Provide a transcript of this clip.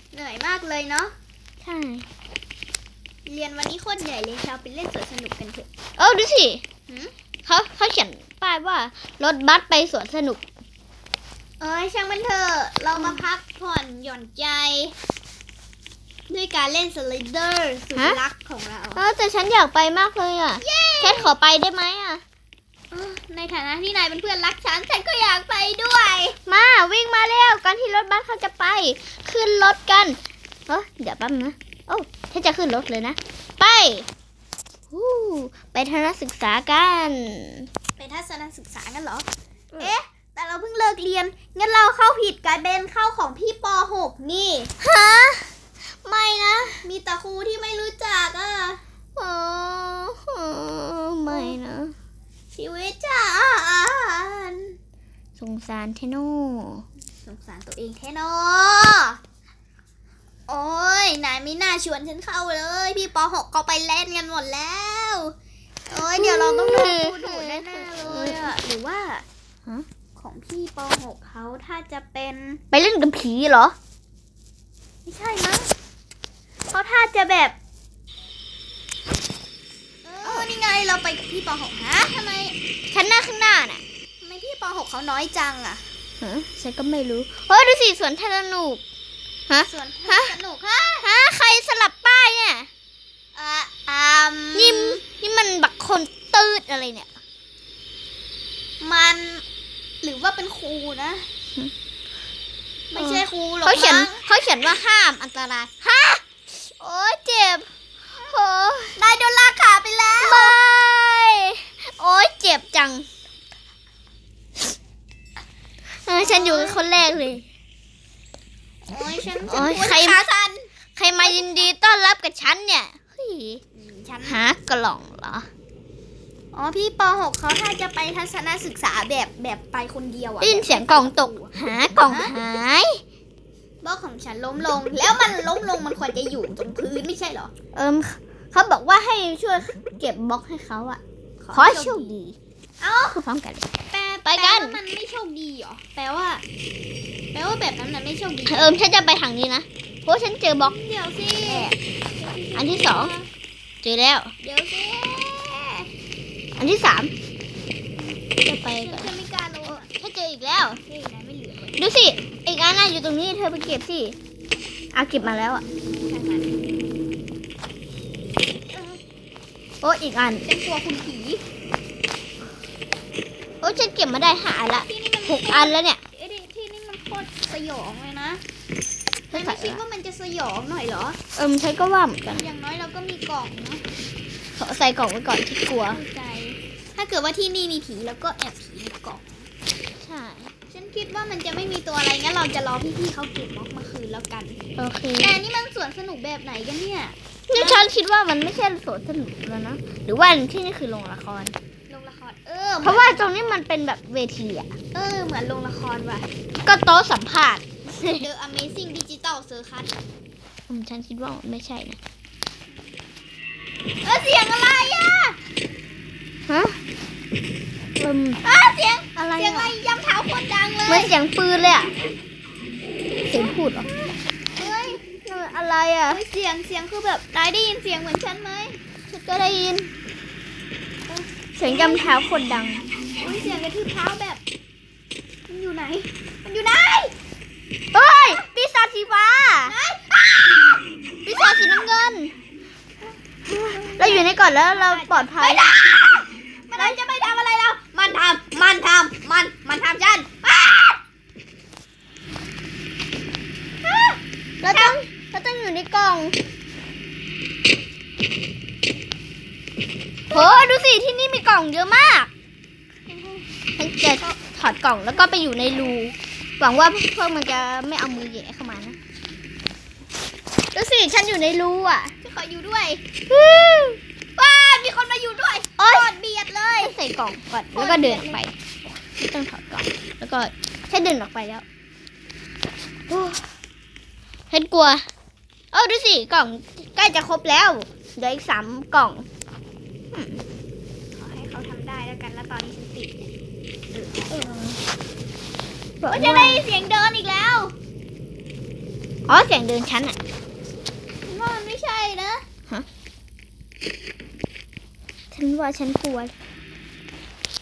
เหนื่อยมากเลยเนาะใช่เรียนวันนี้โคตรเหนื่อยเลยเราไปเล่นสวนสนุกกันเถอะเออดูสิหืมเขาเขาเขียนป้ายว่ารถบัสไปสวนสนุก เอ้ยช่างมันเถอะเรามาพักผ่อนหย่อนใจ ด้วยการเล่นสไลเดอร์สุดฮะ รักของเรา เออแต่ฉันอยากไปมากเลยอะแค่ขอไปได้ไหมอะเออ ในฐานะที่นายเป็นเพื่อนรักฉัน ฉันก็อยากไปด้วย มาวิ่งมาเร็วก่อนที่รถบัสเขาจะไป ขึ้นรถกันเออเดี๋ยวแป๊บนะโอ้ฉันจะขึ้นรถเลยนะ ไปฮู้ไปทัศนศึกษากัน ไปทัศนศึกษากันเหรอ เอ๊ะ แต่เราเพิ่งเลิกเรียน งั้นเราเข้าผิดกลายเป็นเข้าของพี่ป .6 นี่ ฮะ ไม่นะ มีแต่ครูที่ไม่รู้จักอะอ๋อไม่นะ ชีวิตจ้าน สงสารเทโนสงสารตัวเองแท้เนอโอ้ยนายไม่น่าชวนฉันเข้าเลย พี่ป .6 เขาไปเล่นกันหมดแล้วโอ้ยเดี๋ยวเราต้องโดนครูดุแน่ๆเลยอะหรือว่าฮะของพี่ป .6 เขาถ้าจะเป็นไปเล่นกับผีเหรอ ไม่ใช่มั้งเขาถ้าจะแบบเออนี่ไงเราไปกับพี่ป .6 ฮะทำไม ฉันหน้าข้างหน้าน่ะทำไมพี่ ป .6 เขาน้อยจังอะฮะฉันก็ไม่รู้เฮ้ยดูสิสวนสนุกฮะส่วนฮะสนุกฮะฮะใครสลับป้ายเนี่ยอะอ่มนี่มนี่มันบักคนตืดอะไรเนี่ย มันหรือว่าเป็นครูนะ ไม่ใช่ครูหรอกเขาเขียนมั้งเขาเขียนว่าห้ามอันตรายฮะโอ้ยเจ็บโอ้นายโดนลากขาไปแล้วไม่โอ้ยเจ็บจังเออ ฉันอยู่คนแรกเลย โอ้ยฉันโอ๊ยฉันปวดใคร ขาฉันใครมายินดีต้อนรับกับฉันเนี่ยเฮ้ยฉันหากล่องเหรอ อ๋อพี่ป .6 เขาถ้าจะไปทัศนศึกษาแบบแบบไปคนเดียวอะได้ยินเสียงกล่องตก หากล่องหายบล็อกของฉันล้มลง แล้วมันล้มลงมันควรจะอยู่ตรงพื้นไม่ใช่เหรอ เอิมเขาบอกว่าให้ช่วยเก็บบล็อกให้เขาอะขอให้โชคดี เอ้าพูดพร้อมกันเลยแปลไป กัน แปลว่ามันไม่โชคดีเหรอ แปลว่า แปลว่าแบบนั้นมันไม่โชคดี เอิมฉันจะไปทางนี้นะ เพราะฉันเจอบล็อก เดี๋ยวสิอันที่สอง เจอแล้ว เดี๋ยวสิอันที่สามจะไปฉันก่อนจะไม่กล้าลงอะถ้าเจออีกแล้วเฮ้ยนายไม่เหลือเลยดูสิ อีกอันน่ะอยู่ตรงนี้ เธอไปเก็บสิเอาเก็บมาแล้วอะทางนั้นโอ้อีกอัน ฉันกลัวคุณผี โอ้ฉันเก็บมาได้ห้าอันละที่นี่มันหกอันแล้วเนี่ย เอ้ยที่นี่มันโคตรสยองเลยนะฉันานยใส่ไม่คิดว่ามันจะสยองหน่อยเหรอ เอิมฉันก็ว่าเหมือนกันอย่างน้อยเราก็มีกล่องนะขอใส่กล่องไว้ก่อนที่กลัว เข้าใจ ถ้าเกิดว่าที่นี่มีผีแล้วก็แอบผีในกล่อง ใช่ ฉันคิดว่ามันจะไม่มีตัวอะไรงั้นเราจะรอพี่ๆเขาเก็บบล็อกมาคืนแล้วกัน โอเคแต่นี่มันสวนสนุกแบบไหนกันเนี่ย นี่ฉันคิดว่ามันไม่ใช่สวนสนุกแล้วนะ หรือว่าที่นี่คือโรงละครโรงละครเออเพราะว่าตรงนี้มันเป็นแบบเวทีอะเออเหมือนโรงละครว่ะ ก็โต๊ะสัมภาษณ์ The Amazing Digital Circus อืมฉันคิดว่าไม่ใช่นะ เออเสียงอะไรอะฮะเอิมอะเสียงอะไรเสียงอะไรอะย้ำเท้าโคนดังเลเหมือยนเสียงปืนเลยอะเสียงพูดเหรอเฮ้ยนั่นอะไรอะเฮ้ยเสียงเสียงคือแบบนายได้ยินเสียงเหมือนฉันไหมฉันก็ได้ยินเสียงยำเท้าคนดังอุ้ยเสียงกระทืบเท้าแบบ มันอยู่ไหน มันอยู่ไหนเฮ้ยปีศาจสีฟ้าไหนปีศาจสีน้ำเงิน เราอยู่ในก่อนแล้วเราปลอดภัยไม่ได้มันจะไม่ทำอะไรเรา มันทำมันทำมัน มันทำฉันอ้าเราต้องเราต้องอยู่ในกล่อง โหดูสิที่นี่มีกล่องเยอะมากฉันจะถอดกล่องแล้วก็ไปอยู่ในรูหวังว่าพวกมันจะไม่เอามือแหย่เข้ามานะดูสิฉันอยู่ในรูอะฉันขออยู่ด้วยว้ามีคนมาอยู่ด้วยโอ๊ยโคตรเบียดเลยใส่กล่องก่อนแล้วก็เดินออกไปไม่ต้องถอดกล่องแล้วก็แค่เดินออกไปแล้วโอ้ฉันกลัว เออดูสิกล่องใกล้จะครบแล้วเหลืออีกสามกล่อง ขอให้เขาทำได้แล้วกันแล้วตอนนี้ฉันติดเนี่ยหวังโอ้ยจะว่าได้ยินเสียงเดินอีกแล้วอ๋อเสียงเดินชั้นอะ ฉันว่ามันไม่ใช่นะฉันว่าฉันกลัว